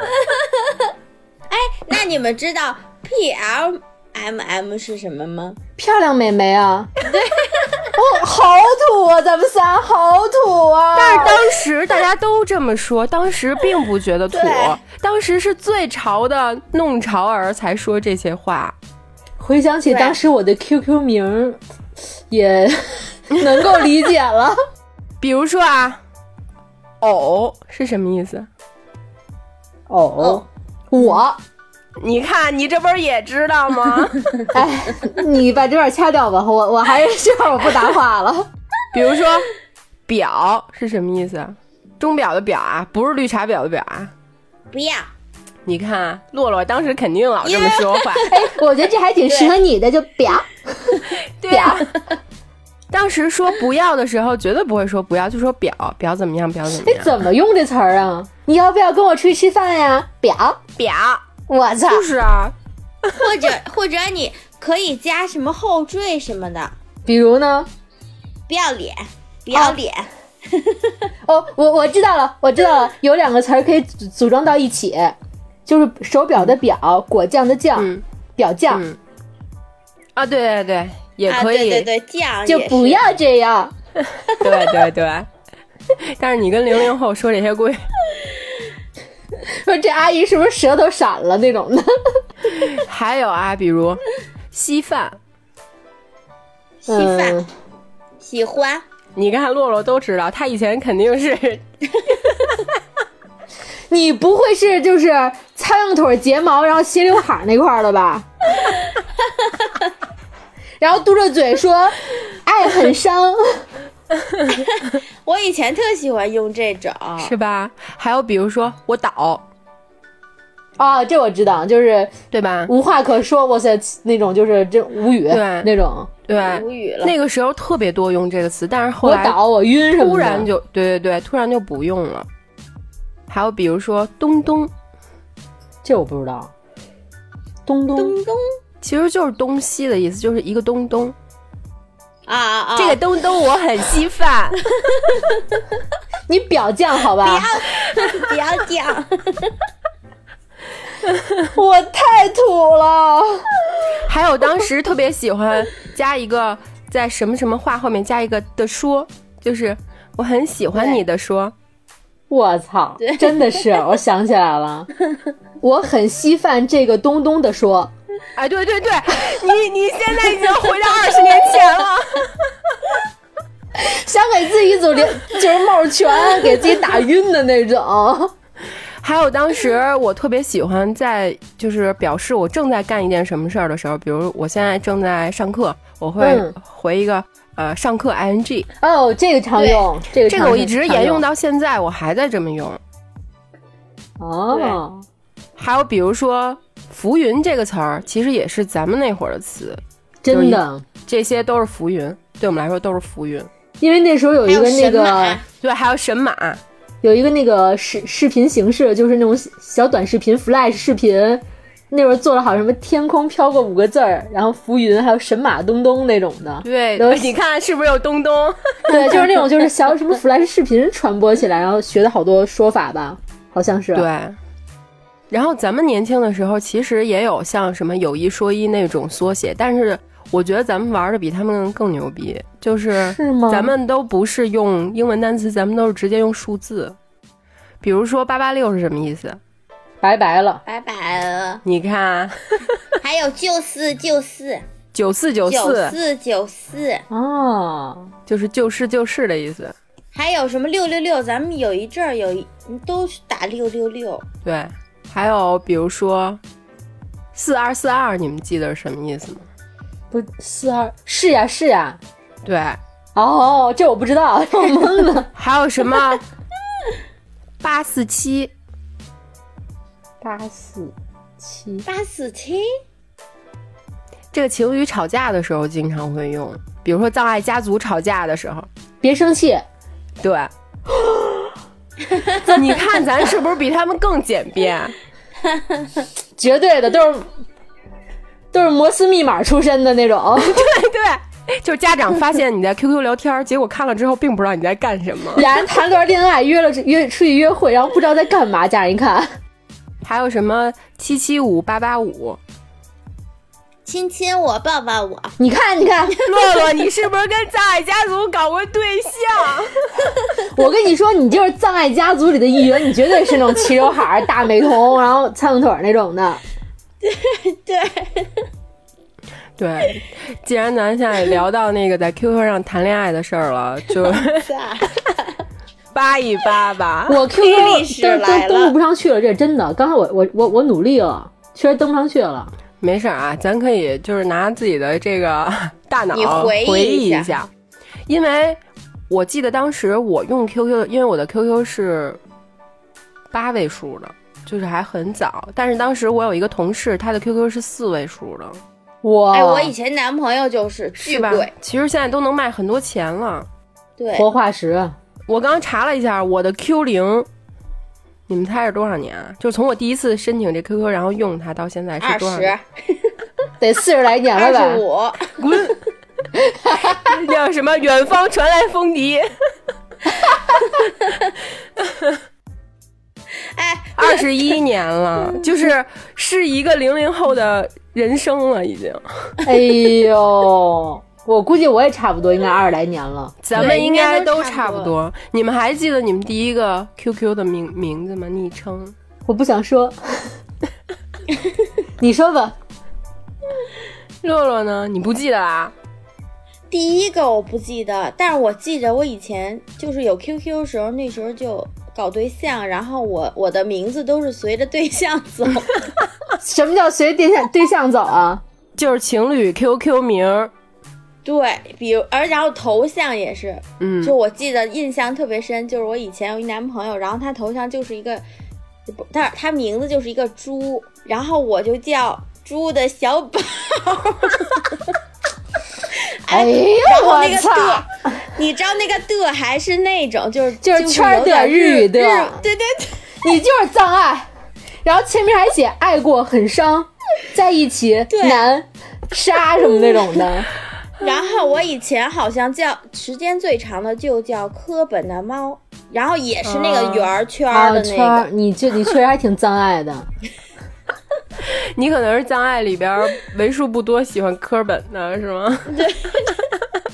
那你们知道 P L M M 是什么吗？漂亮美眉啊！哦，好土啊，咱们仨好土啊！但是当时大家都这么说，当时并不觉得土对，当时是最潮的弄潮儿才说这些话。回想起对当时我的 QQ 名儿，也 能够理解了。比如说啊，偶是什么意思？哦，我，你看，你这不是也知道吗？哎，你把这段掐掉吧，我我还是这会儿我不答话了。 比如说，表是什么意思啊？钟表的表啊，不是绿茶婊的婊啊。不要，你看啊，洛洛当时肯定老这么说话，哎，我觉得这还挺适合你的，就表 对啊。当时说不要的时候，绝对不会说不要，就说表表怎么样，表怎么你样，哎怎么用这词儿啊？你要不要跟我出去吃饭呀？表，表我操！就是啊，或 者或者你可以加什么后缀什么的，比如呢？不要脸，不要脸，哦，我我知道了，我知道了，有两个词儿可以组组装到一起，就是手表的表，果酱的酱，嗯表酱，嗯啊，对对对，也啊，可以，对对对，酱就也是不要这样。啊对对对。 但是你跟零零后说这些规，说这阿姨是不是舌头闪了那种的？还有啊，比如稀饭，稀饭，嗯，喜欢，你看洛洛都知道，他以前肯定是你不会是就是苍蝇腿睫毛，然后斜刘海儿那块儿了吧？ 然后嘟着嘴说“爱很伤我以前特喜欢用这种，是吧？还有比如说我倒，”，哦，这我知道，就是对吧？无话可说，哇塞，那种就是这无语对那种，对，嗯无语了。那个时候特别多用这个词，但是后我来倒我晕什么的，突然就对对对，突然就不用了。还有比如说东东，这我不知道。东东，东东其实就是东西的意思，就是一个东东。啊啊啊！这个东东我很稀饭，你表酱好吧？不要 讲， 我太土了。还有当时特别喜欢加一个在什么什么话后面加一个的说，就是我很喜欢你的说。我操，真的是，我想起来 了，我很稀饭这个东东的说，哎，对 对对，你你现在已经回到二十年前了。想给自己一组连就是帽拳，给自己打晕的那种。哦还有当时我特别喜欢在就是表示我正在干一件什么事儿的时候，比如我现在正在上课，我会嗯回一个、呃上课 ing，哦，这个常用，这个这这个我一直沿用到现在，我还在这么用。哦，还有比如说“浮云”这个词儿，其实也是咱们那会儿的词，真的，这些都是浮云，对我们来说都是浮云。因为那时候有一个那还有啊神个马对，还有神马，有一个那个视视频形式，就是那种小短视频 Flash 视频。那会儿做了好什么天空飘过五个字儿，然后浮云，还有神马东东那种的，对都， 你看是不是有东东？对，就是那种就是小什么 Flash 视频传播起来，然后学的好多说法吧，好像是。，啊对。然后咱们年轻的时候，其实也有像什么“有一说一”那种缩写，但是我觉得咱们玩的比他们更牛逼，就是是吗咱们都不是用英文单词，咱们都是直接用数字。比如说八八六是什么意思？拜拜了，拜拜了。你看还有就是就是九四九九哦四四九四，哦，就是就是就是的意思，还有什么六六六？咱们有一阵儿有一都打六六六，对。还有比如说四二四二，你们记得是什么意思吗？不是四二是呀是呀，对，哦，这我不知道，这我懵 了。还有什么八四七？八四七八四七这个情侣吵架的时候经常会用，比如说葬爱家族吵架的时候，别生气，对。你看咱是不是比他们更简便？绝对的都是都是摩斯密码出身的那种，对对，就是家长发现你在 QQ 聊天，结果看了之后并不知道你在干什 么。俩人谈段恋爱，约了约出去约会，然后不知道在干嘛，家人一看， 还有什么七七五八八五？亲亲我，抱抱我， 你看你看， 洛洛，你是不是跟葬爱家族搞过对象？我跟你说，你就是葬爱家族里的一员，你绝对是那种齐刘海儿、大美瞳，然后苍蝇腿儿那种 的。对，对，既然咱现在聊到那个在 QQ 上谈恋爱的事儿了，就 啊扒一扒吧。我历 QQ 史都来都了登录不上去了，这是真的。刚才我我我我努力了，确实登不上去了。没事儿啊，咱可以就是拿自己的这个大脑你回忆一下忆一下，因为我记得当时我用 QQ，的因为我的 QQ 是八位数的，就是还很早。但是当时我有一个同事，他的 QQ 是四位数的，哇，哎，我以前男朋友就是巨哦是吧贵，？其实现在都能卖很多钱了。对，活化石，我刚刚查了一下，我的 Q 零，你们猜是多少年啊？就是从我第一次申请这 QQ，然后用它到现在是二多少十 年？得四十来年了二吧十？ 五，滚！叫什么？远方传来风笛。哎， 二十一年了，就是是一个零零后的人生了，已经。哎呦，我估计我也差不多，应该二十来年了。咱们应该都应该都差差不不多。你们还记得你们第一个 QQ 的名名字吗？昵称？我不想说， 你说吧。洛洛呢？你不记得啊啦？第一个我不记得，但是我记着我以前就是有 QQ 的时候，那时候就搞对象，然后我我的名字都是随着对象走，什么叫随对象对象走啊？就是情侣 QQ 名儿。对，比如而然后头像也是，嗯，就我记得印象特别深，就是我以前有一男朋友，然后他头像就是一个，不，他他名字就是一个猪，然后我就叫猪的 小宝。哎呦然后我那个操！的，你知道那个的还是那种就是就是圈儿的有点日语的对对对，你就是葬爱。然后前面还写爱过很伤，在一起对难杀什么那种 的。啊然后我以前好像叫时间最长的就叫科本的猫，然后也是那个圆儿圈儿啊，的圈那儿，个，你这你确实还挺葬爱 的。你可能是葬爱里边儿为数不多喜欢科本的是吗？